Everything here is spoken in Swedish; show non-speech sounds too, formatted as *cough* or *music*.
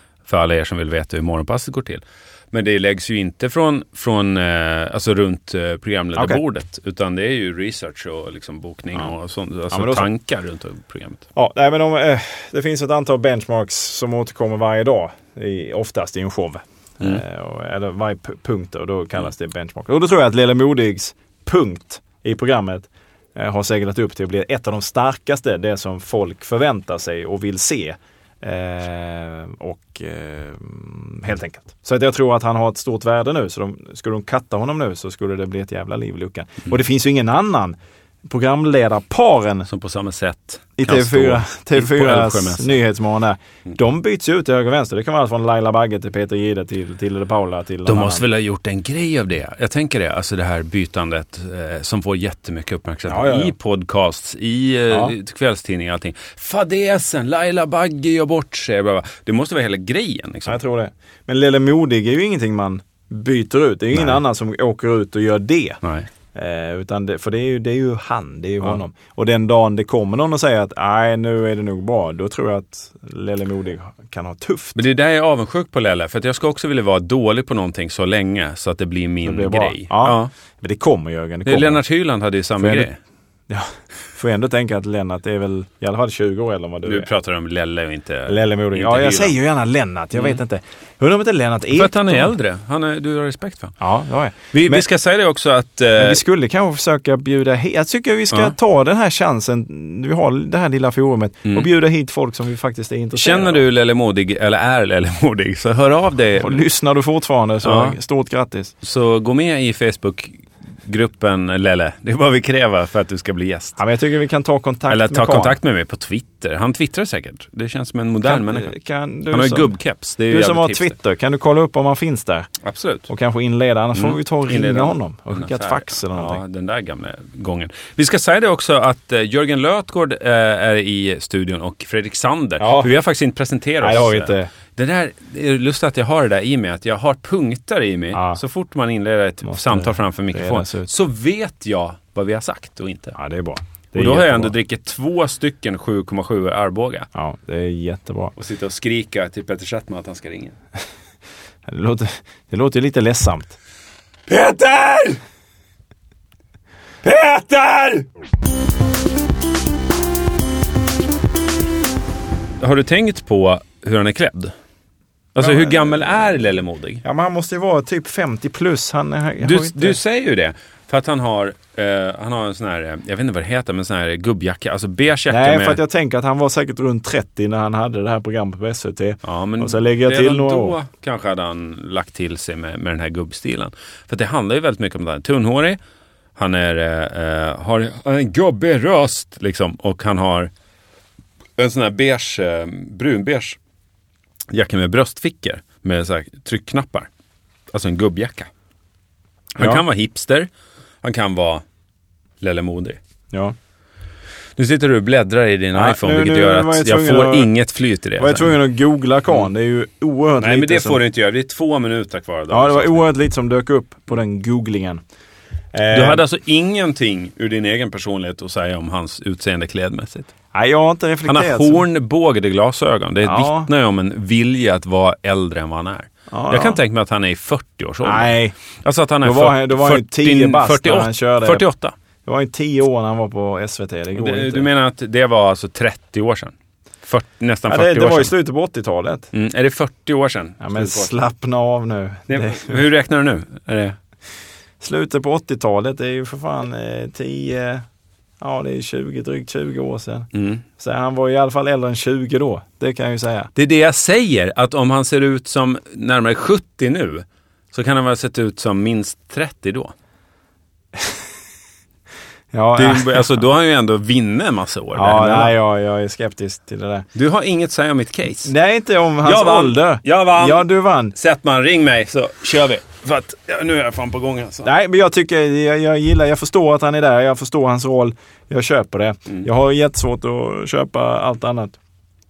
För alla er som vill veta hur morgonpasset går till. Men det läggs ju inte från, från eh, alltså runt eh, programledarbordet, utan det är ju research och liksom bokning och sånt, alltså men då så. tankar runt om programmet. Ja, nej, men de, eh, det finns ett antal benchmarks som återkommer varje dag, i, oftast i en show. Mm. Eh, och- eller varje p- punkt och då kallas det benchmark. Och då tror jag att Lelle Modigs punkt i programmet eh, har seglat upp till att bli ett av de starkaste, det som folk förväntar sig och vill se. Eh, och eh, helt enkelt. Så att jag tror att han har ett stort värde nu. Så de, skulle de katta honom nu så skulle det bli ett jävla liv i luckan. Och det finns ju ingen annan programledarparen Som på samma sätt i kan stå TV4, *laughs* på Mm. Älvsjömässan. TV4s nyhetsmorgon där. De byts ju ut till höger och vänster. Det kan vara allt från Laila Bagge till Peter Gide till Tilde de Paula till De någon måste annan. väl ha gjort en grej av det. Jag tänker det, alltså det här bytandet eh, som får jättemycket uppmärksamhet Ja, ja, ja. i podcasts, i eh, Ja. kvällstidningar och allting. Fadäsen, Laila Bagge gör bort sig. bla, bla. Det måste vara hela grejen. Ja, Liksom. Jag tror det. Men Lelle Modig är ju ingenting man byter ut. Det är ju ingen annan som åker ut och gör det. Nej. Eh, utan det, för det är, ju, det är ju han, det är ju honom. Och den dagen det kommer någon och säger att nej, nu är det nog bra, då tror jag att Lelle Modig kan ha tufft. Men det är där jag är avundsjuk på Lelle, för att jag ska också vilja vara dålig på någonting så länge så att det blir min Det blir bra. grej. Ja. Men det kommer Jörgen, det Det är kommer. Lennart Hyland hade ju samma För jag- grej. Ja, får ändå tänka att Lennart är väl i alla fall 20 år äldre än vad du, Du är. pratar om Lelle och inte Lelle Modig. inte Mm. Ja, jag Hyland. säger ju gärna Lennart, jag vet inte. Undrar om inte Lennart är... För att han är äldre. Han är, du har respekt för honom. Ja, det har jag. Vi, Men- vi ska säga det också att... eh, Men vi skulle kanske försöka bjuda hit, jag tycker vi ska Ja. ta den här chansen, vi har det här lilla forumet, och bjuda hit folk som vi faktiskt är intresserade Mm. Känner av. du Lelle Modig, eller är Lelle Modig, så hör av dig. Och lyssnar du fortfarande så Ja. stort grattis. Så gå med i Facebookgruppen Lelle. Det är vad vi kräver för att du ska bli gäst. Ja, men jag tycker vi kan ta kontakt Eller med ta Karl. kontakt med mig på Twitter. Han twittrar säkert. Det känns som en modern människa. Kan, kan du Han har ju som- gubbkeps. Det är ju Du som jävligt har hipster. Twitter, kan du kolla upp om han finns där? Absolut. Och kanske inleda, annars får vi ta och ringa Inleda honom och en skicka ett affär. fax eller Mm. Ja, någonting. den där gamla gången. Vi ska säga det också att eh, Jörgen Lötgård eh, är i studion och Fredrik Sander. Ja. För vi har faktiskt inte presenterat Nej, det har vi oss. eh, inte. Det där, det är lustigt att jag har det där i mig, att jag har punkter i mig. Ja. Så fort man inleder ett Måste samtal framför redas mikrofon ut. så vet jag vad vi har sagt och inte. Ja, det är bra. Det är Och då har jag ändå jättebra. druckit två stycken 7,7 Arboga. Ja, det är jättebra. Och sitta och skrika till Peter Settman att han ska ringa. Det låter, det låter lite ledsamt. Peter! Peter! Har du tänkt på hur han är klädd? Alltså eh, hur gammal är Lelle Modig? Ja, men han måste ju vara typ 50 plus. Han, är- jag Du, har inte- du säger ju det. För att han har, eh, han har en sån här, eh, jag vet inte vad det heter, men sån här gubbjacka. Alltså beige jacka Nej, med... för att jag tänker att han var säkert runt 30 när han hade det här programmet på SVT. Ja, men och så lägger jag till redan några då år. kanske hade han lagt till sig med, med den här gubbstilen. För att det handlar ju väldigt mycket om det här. Tunnhårig, han är, eh, eh, har en gubbig röst liksom och han har en sån här beige, eh, brunbeige jacka med bröstfickor med så här tryckknappar. Alltså en gubbjacka. Han Ja. kan vara hipster, han kan vara Lelle Modig. Ja. Nu sitter du och bläddrar i din Nej, iPhone nu- vilket nu gör var att jag jag tvungen får att- inget flyt i det. Jag var sen. tvungen att googla karln. Det är ju oerhört Nej, men lite det som, får du inte göra. Det är två minuter kvar av Ja, det var dagens oerhört lite som dök upp på den googlingen. avsnitt. Du Eh, hade alltså ingenting ur din egen personlighet att säga om hans utseende klädmässigt. Nej, jag har inte Han reflekterat. har hornbågade glasögon. Det Ja. vittnar ju om en vilja att vara äldre än vad han är. Ja, jag kan ja. tänka mig att han är i 40-årsåldern. Nej, Alltså att han är Då var han- då var han ju 10 bast när han körde. 48. det var ju 10 år när han var på SVT. Det går Du, inte. du menar att det var alltså 30 år sedan? 40, nästan ja, 40 det, det var år i sedan. slutet på 80-talet. Mm, är det 40 år sedan? Ja, men Slutet på- slappna av nu. det, Det, Hur räknar du nu? Är det, slutet på 80-talet är ju för fan eh, 10, ja det är 20, drygt 20 år sedan. mm. Så han var i alla fall äldre än 20 då, det kan jag ju säga. Det är det jag säger, att om han ser ut som närmare 70 nu så kan han väl ha sett ut som minst 30 då. Ja, Det är, ju- alltså, då har han ju ändå vunnit en massa år. ja, däremellan. nej, jag, jag är skeptisk till det där. Du har inget att säga om mitt case. Nej, inte om hans Jag vann. ålder. Jag vann. Ja, du vann. Sätt man, ring mig så kör vi. För att ja, nu är jag fan på gång alltså. Nej, men jag tycker, jag, jag gillar, jag förstår att han är där, jag förstår hans roll, jag köper det. Mm. Jag har jättesvårt att köpa allt annat